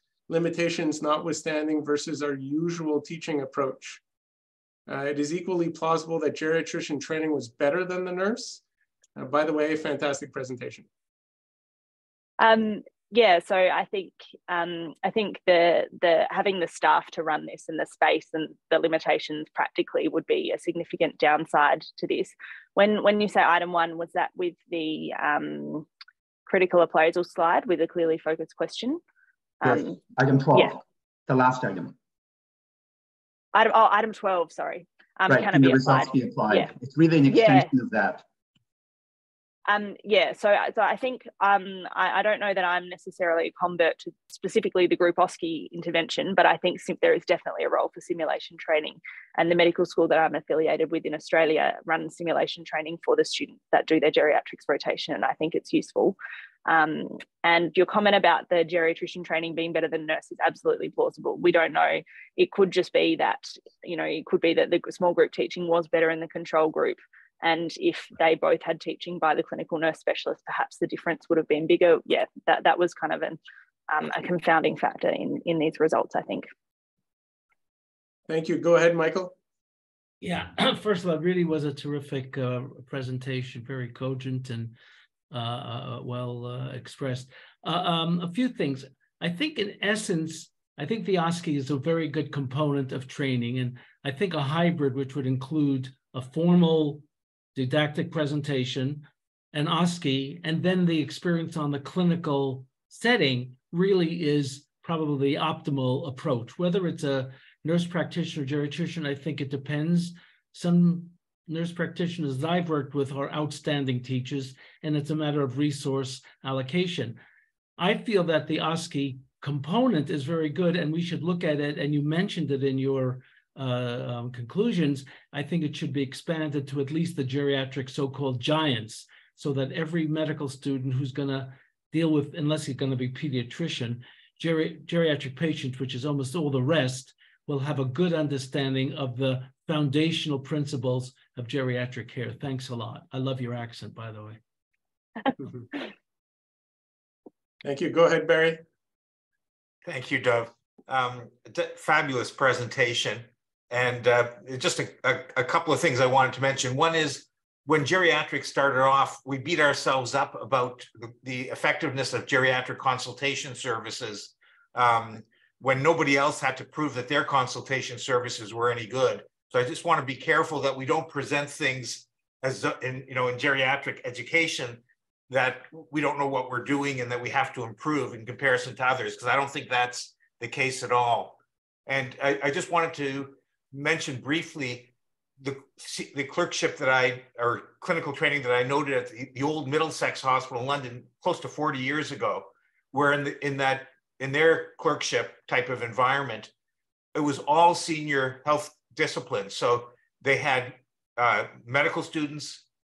Limitations notwithstanding versus our usual teaching approach. Uh, it is equally plausible that geriatrician training was better than the nurse. Uh, by the way, fantastic presentation. Um, yeah so i think um, i think the the having the staff to run this in the space and the limitations practically would be a significant downside to this when when you say item one was that with the um, critical appraisal slide with a clearly focused question yes. Um, item 12 yeah. the last item item oh item 12 sorry um, right, can, it be applied? be applied yeah. it's really an extension yeah. of that um, yeah, so so I think um, I, I, don't know that I'm necessarily a convert to specifically the group OSCE intervention, but I think there is definitely a role for simulation training. And the medical school that I'm affiliated with in Australia runs simulation training for the students that do their geriatrics rotation, and I think it's useful. Um, and your comment about the geriatrician training being better than nurse is absolutely plausible. We don't know. It could just be that you know it could be that the small group teaching was better in the control group and if they both had teaching by the clinical nurse specialist, perhaps the difference would have been bigger. Yeah, that, that was kind of an, um, a confounding factor in, in these results, I think. Thank you. Go ahead, Michael. Yeah, first of all, it really was a terrific uh, presentation, very cogent and uh, uh, well uh, expressed. Uh, um, a few things. I think in essence, I think the OSCE is a very good component of training. And I think a hybrid, which would include a formal didactic presentation, and OSCE, and then the experience on the clinical setting really is probably the optimal approach. Whether it's a nurse practitioner, geriatrician, I think it depends. Some nurse practitioners that I've worked with are outstanding teachers, and it's a matter of resource allocation. I feel that the OSCE component is very good, and we should look at it. And you mentioned it in your um, conclusions. I think it should be expanded to at least the geriatric so-called giants, so that every medical student who's going to deal with, unless he's going to be pediatrician, geri geriatric patients, which is almost all the rest, will have a good understanding of the foundational principles of geriatric care. Thanks a lot. I love your accent, by the way. Thank you. Go ahead, Barry. Thank you, Dov. Um, fabulous presentation. And uh, just a, a, a, couple of things I wanted to mention. One is when geriatrics started off, we beat ourselves up about the, effectiveness of geriatric consultation services um, when nobody else had to prove that their consultation services were any good. So I just want to be careful that we don't present things as in you know in geriatric education that we don't know what we're doing and that we have to improve in comparison to others because I don't think that's the case at all. And I, I just wanted to mention briefly the, the clerkship that I, or clinical training that I noted at the, the, old Middlesex Hospital in London close to 40 years ago, where in, the, in that, in their clerkship type of environment, it was all senior health disciplines. So they had uh, medical students,